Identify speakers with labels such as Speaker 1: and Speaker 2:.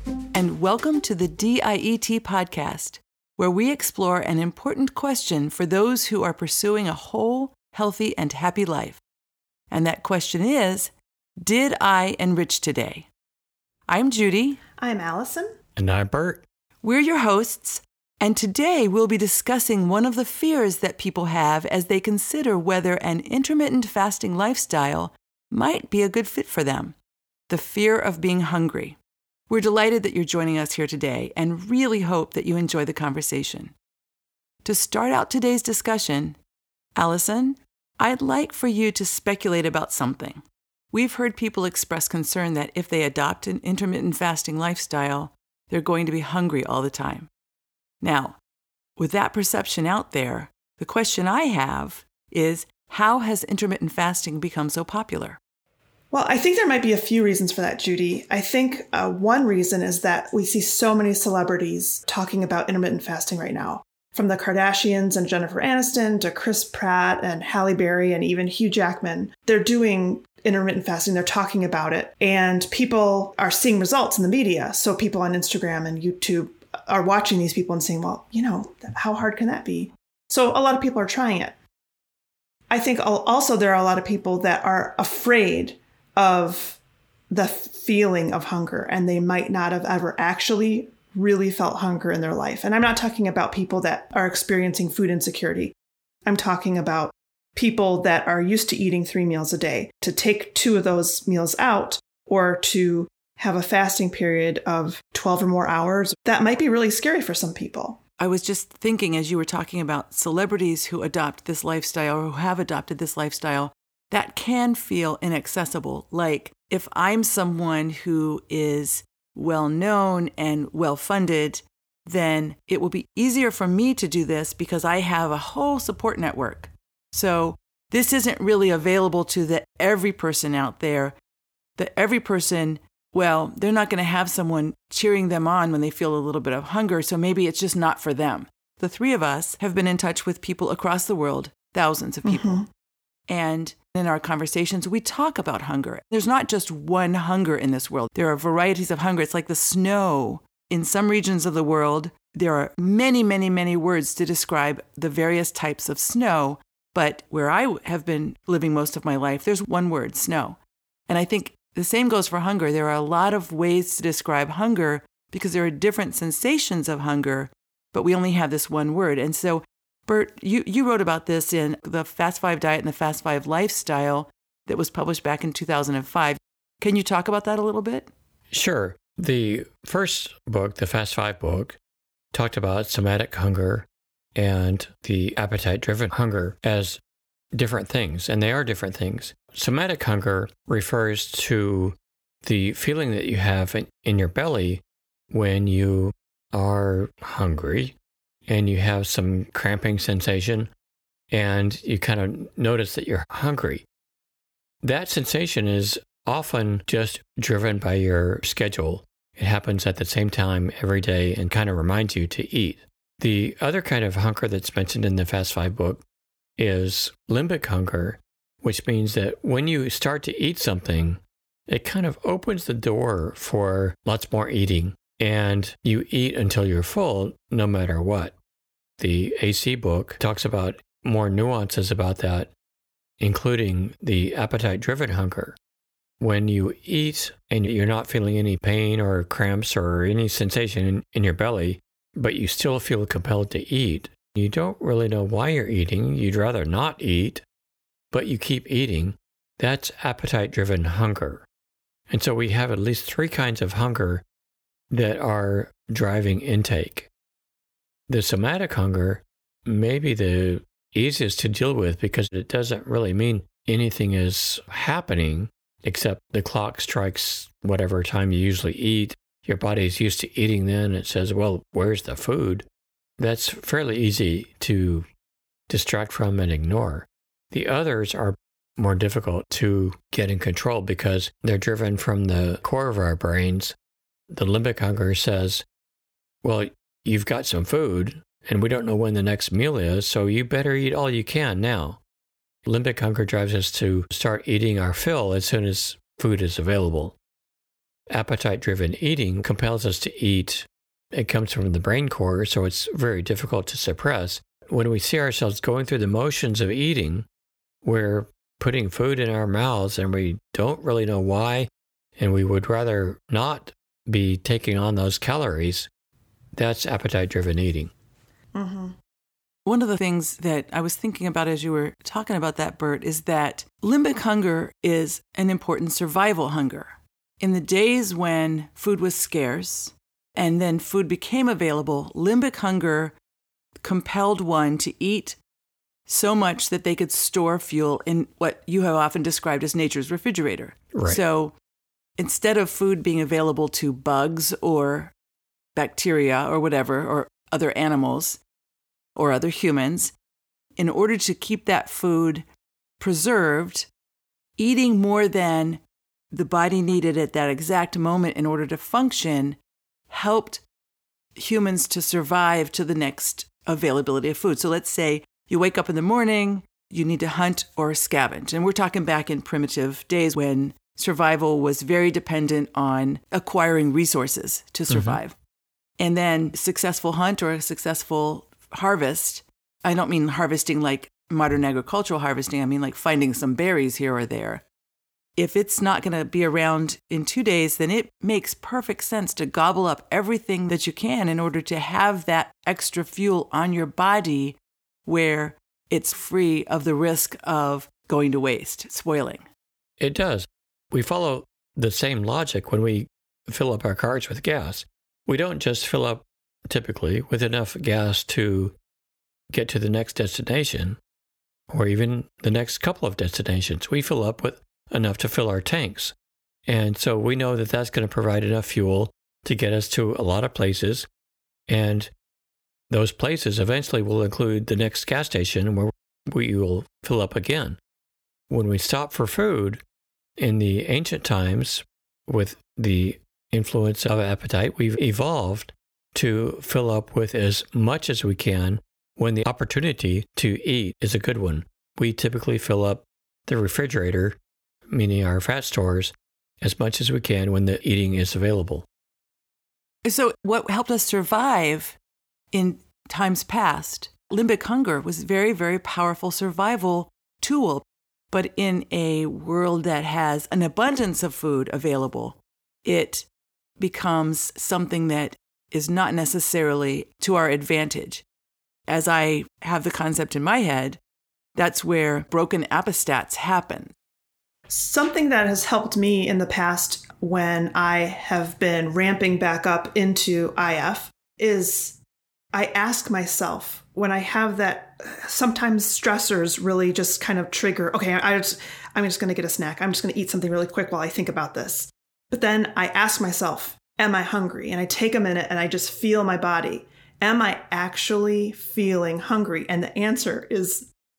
Speaker 1: and welcome to the DIET podcast, where we explore an important question for those who are pursuing a whole, healthy, and happy life. And that question is Did I enrich today? I'm Judy.
Speaker 2: I'm Allison.
Speaker 3: And I'm Bert.
Speaker 1: We're your hosts, and today we'll be discussing one of the fears that people have as they consider whether an intermittent fasting lifestyle might be a good fit for them the fear of being hungry. We're delighted that you're joining us here today and really hope that you enjoy the conversation. To start out today's discussion, Allison, I'd like for you to speculate about something. We've heard people express concern that if they adopt an intermittent fasting lifestyle, they're going to be hungry all the time. Now, with that perception out there, the question I have is how has intermittent fasting become so popular?
Speaker 2: Well, I think there might be a few reasons for that, Judy. I think uh, one reason is that we see so many celebrities talking about intermittent fasting right now. From the Kardashians and Jennifer Aniston to Chris Pratt and Halle Berry and even Hugh Jackman, they're doing intermittent fasting. They're talking about it, and people are seeing results in the media. So people on Instagram and YouTube are watching these people and saying, well, you know, how hard can that be? So a lot of people are trying it. I think also there are a lot of people that are afraid of the feeling of hunger and they might not have ever actually really felt hunger in their life. And I'm not talking about people that are experiencing food insecurity. I'm talking about people that are used to eating three meals a day. To take two of those meals out or to have a fasting period of 12 or more hours, that might be really scary for some people.
Speaker 1: I was just thinking as you were talking about celebrities who adopt this lifestyle or who have adopted this lifestyle, that can feel inaccessible. Like if I'm someone who is well known and well funded, then it will be easier for me to do this because I have a whole support network. So this isn't really available to the every person out there. The every person, well, they're not going to have someone cheering them on when they feel a little bit of hunger, so maybe it's just not for them. The three of us have been in touch with people across the world, thousands of people. Mm-hmm. And in our conversations, we talk about hunger. There's not just one hunger in this world, there are varieties of hunger. It's like the snow. In some regions of the world, there are many, many, many words to describe the various types of snow. But where I have been living most of my life, there's one word, snow. And I think the same goes for hunger. There are a lot of ways to describe hunger because there are different sensations of hunger, but we only have this one word. And so Bert, you, you wrote about this in the Fast Five Diet and the Fast Five Lifestyle that was published back in 2005. Can you talk about that a little bit?
Speaker 3: Sure. The first book, the Fast Five book, talked about somatic hunger and the appetite driven hunger as different things, and they are different things. Somatic hunger refers to the feeling that you have in, in your belly when you are hungry and you have some cramping sensation and you kind of notice that you're hungry. That sensation is often just driven by your schedule. It happens at the same time every day and kind of reminds you to eat. The other kind of hunger that's mentioned in the Fast Five book is limbic hunger, which means that when you start to eat something, it kind of opens the door for lots more eating and you eat until you're full no matter what. The AC book talks about more nuances about that, including the appetite driven hunger. When you eat and you're not feeling any pain or cramps or any sensation in, in your belly, but you still feel compelled to eat, you don't really know why you're eating. You'd rather not eat, but you keep eating. That's appetite driven hunger. And so we have at least three kinds of hunger that are driving intake. The somatic hunger may be the easiest to deal with because it doesn't really mean anything is happening except the clock strikes whatever time you usually eat. Your body's used to eating then. It says, well, where's the food? That's fairly easy to distract from and ignore. The others are more difficult to get in control because they're driven from the core of our brains. The limbic hunger says, well, you've got some food and we don't know when the next meal is, so you better eat all you can now. Limbic hunger drives us to start eating our fill as soon as food is available. appetite driven eating compels us to eat. It comes from the brain core, so it's very difficult to suppress. When we see ourselves going through the motions of eating, we're putting food in our mouths and we don't really know why, and we would rather not be taking on those calories. That's appetite driven eating.
Speaker 1: Mm-hmm. One of the things that I was thinking about as you were talking about that, Bert, is that limbic hunger is an important survival hunger. In the days when food was scarce and then food became available, limbic hunger compelled one to eat so much that they could store fuel in what you have often described as nature's refrigerator.
Speaker 3: Right.
Speaker 1: So instead of food being available to bugs or bacteria or whatever, or other animals or other humans, in order to keep that food preserved, eating more than the body needed at that exact moment in order to function helped humans to survive to the next availability of food. So let's say you wake up in the morning, you need to hunt or scavenge. And we're talking back in primitive days when survival was very dependent on acquiring resources to mm-hmm. survive. Mm-hmm. And then successful hunt or a successful harvest, I don't mean harvesting like modern agricultural harvesting, I mean like finding some berries here or there if it's not going to be around in two days, then it makes perfect sense to gobble up everything that you can in order to have that extra fuel on your body where it's free of the risk of going to waste, spoiling.
Speaker 3: It does. We follow the same logic when we fill up our cars with gas. We don't just fill up typically with enough gas to get to the next destination or even the next couple of destinations. We fill up with enough to fill our tanks. And so we know that that's going to provide enough fuel to get us to a lot of places. And those places eventually will include the next gas station where we will fill up again. When we stop for food in the ancient times, with the influence of appetite, we've evolved to fill up with as much as we can when the opportunity to eat is a good one. We typically fill up the refrigerator meaning our fat stores, as much as we can when the eating is available.
Speaker 1: So, what helped us survive in times past, limbic hunger was very, very powerful survival tool. But in a world that has an abundance of food available, it becomes something that is not necessarily to our advantage. As I have the concept in my head, that's where broken appestats happen.
Speaker 2: Something that has helped me in the past when I have been ramping back up into IF is I ask myself when I have that sometimes stressors really just kind of trigger, okay, I just, I'm just going to get a snack. I'm just going to eat something really quick while I think about this. But then I ask myself, am I hungry? And I take a minute and I just feel my body. Am I actually feeling hungry? And the answer is